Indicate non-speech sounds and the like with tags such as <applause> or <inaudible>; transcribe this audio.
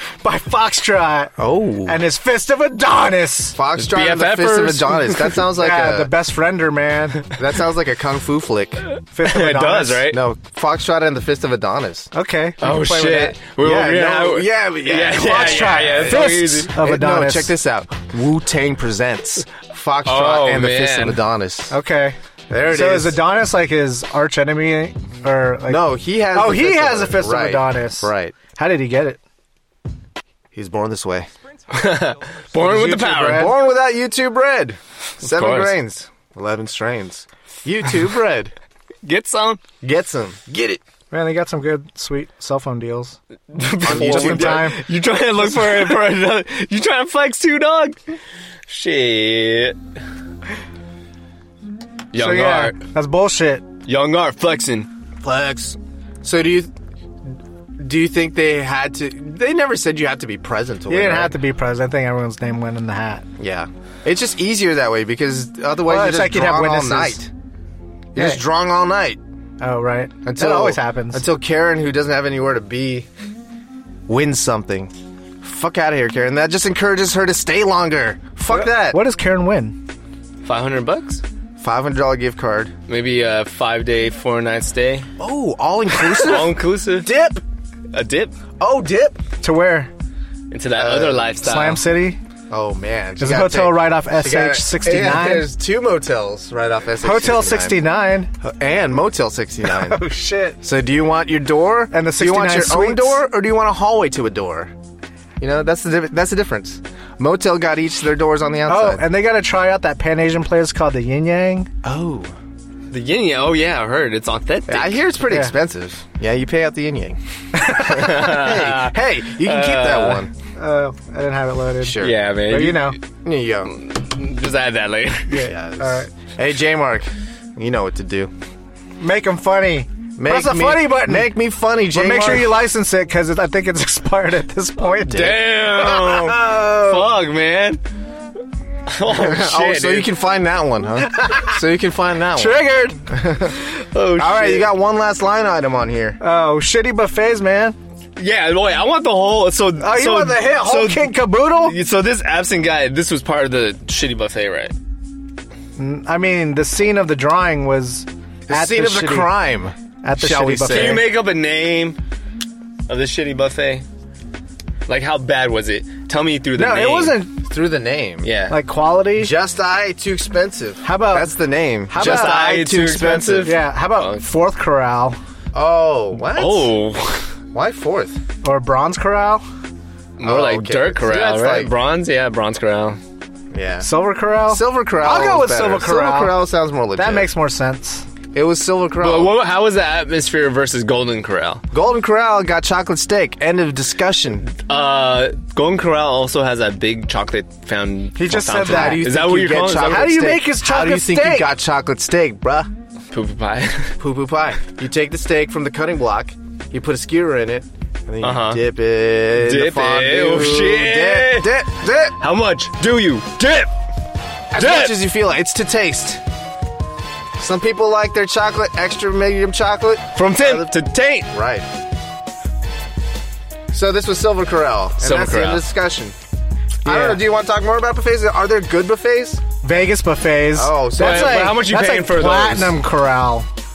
by <laughs> Foxtrot Oh. and his fist of Adonis. Foxtrot and the Fist of BFFers. Adonis. That sounds <laughs> like yeah, a the best friender, man. <laughs> that sounds like a kung fu flick. Fist of <laughs> It Adonis. does, right? No, Foxtrot and the Fist of Adonis. Okay. I Oh can play with shit. that. We were- yeah, we were- no, we- yeah, yeah, yeah, Foxtrot, yeah, yeah, it's so Fists easy. of Eh, No, Adonis. check this out. Wu Tang presents Foxtrot Oh, and the Fist of man. Adonis. Okay. There it is. so is. Adonis like his arch enemy, or like, No, he has. Oh, the he Fist of- has a Fist of right, Adonis. Right. How did he get it? He's born this way. Born with the YouTube, power. Brad. Born without YouTube bread. Seven course. grains, eleven strains. YouTube bread. Get some. <laughs> Get some. Get it. Man, they got some good, sweet cell phone <laughs> deals. On Just in YouTube. time. You trying to look for it for another? <laughs> You trying to flex too, dog? Shit. Young So yeah, art. that's bullshid. Young art flexing. Plex. So do you do you think they had to? They never said you had to be present to You win. didn't right? have to be president. I think everyone's name went in the hat. Yeah, it's just easier that way because otherwise Well, you're it's just like you'd have drawn all witnesses. night. You're Yeah. just drawn all night Oh, right. until that always happens. Until Karen, who doesn't have anywhere to be, wins something. Fuck out of here, Karen. That just encourages her to stay longer. Fuck that. what does Karen win? Five hundred bucks. Five hundred dollar gift card. Maybe a five day, four night stay. Oh, all <laughs> inclusive. All inclusive. dip. A dip Oh, dip. To where? into that other lifestyle. Slam City? Oh man, There's a hotel right off SH69. there's two motels right off SH69. Hotel 69. <laughs> and Motel 69. Oh, shit. <laughs> so do you want your door And the Do you 69 want your own suites? door or do you want a hallway to a door? You know, that's the diff- that's the difference. Motel got each their doors on the Oh, outside. and they got to try out that Pan Asian place called the Yin Yang. oh. The yin yang. Oh yeah, I heard it's authentic. I hear it's pretty Yeah. expensive. Yeah, you pay out the <laughs> yin yang. hey, hey, you can keep that one. Uh, I didn't have it loaded. Sure. yeah, man. But you know. There you go. just add <laughs> that later. Yes. All right. Hey, J Mark, you know what to do. Make them funny. Make Press the me, funny button. Make me funny, J But Mark. make sure you license it because I think it's <laughs> expired at this point. Damn. <laughs> Fuck, man. <laughs> Oh shit. Oh, so dude. you can find that one, huh? so you can find that one. Triggered. Oh, All right, shit. you got one last line item on here. Oh, shitty buffets, man. Yeah, boy, I want the whole. So, Oh, you so, want the hit whole so, king caboodle? So this absent guy, this was part of the shitty buffet, right? I mean, the scene of the drawing was The at scene the of the shitty- crime. At the shall shitty we buffet. say. Can you make up a name of this shitty buffet? Like, how bad was it? Tell me through the no, name. it wasn't Through the name. Yeah. like quality. Just I too expensive. How about- that's the name? How Just about- I, too expensive. yeah. How about fourth corral Oh, what? Oh, why fourth? or bronze corral, more like okay. dirt So corral, that's right? like- bronze, yeah, bronze corral. Yeah. silver corral? Silver Corral. I'll go is with better. Silver Corral. Silver Corral sounds more legit. that makes more sense. it was Silver But Corral. what, how was the atmosphere versus Golden Corral? Golden Corral got chocolate steak. End of discussion. Uh, Golden Corral also has that big chocolate found. He just said fountain. that. How do you Is think that what you you're get calling? Is that chocolate How do you steak? make his How do you chocolate think you steak? got chocolate steak, bruh? what- poo poo pie? <laughs> poo poo pie. You take the steak from the cutting block, you put a skewer in it, and then you Uh-huh. dip it. in the Dip it. fondue. Oh, shit. Dip, dip, dip. how much do you dip? As Dip. much as you feel it. It's to taste. Some people like their chocolate extra medium chocolate. From tint to taint. Right. So this was Silver Corral, and Silver that's the end Corral. of the discussion. I Yeah. don't know. Do you want to talk more about buffets? Are there <laughs> good buffets? Vegas buffets. Oh, so But- but how much you that's paying like for those? Platinum Corral.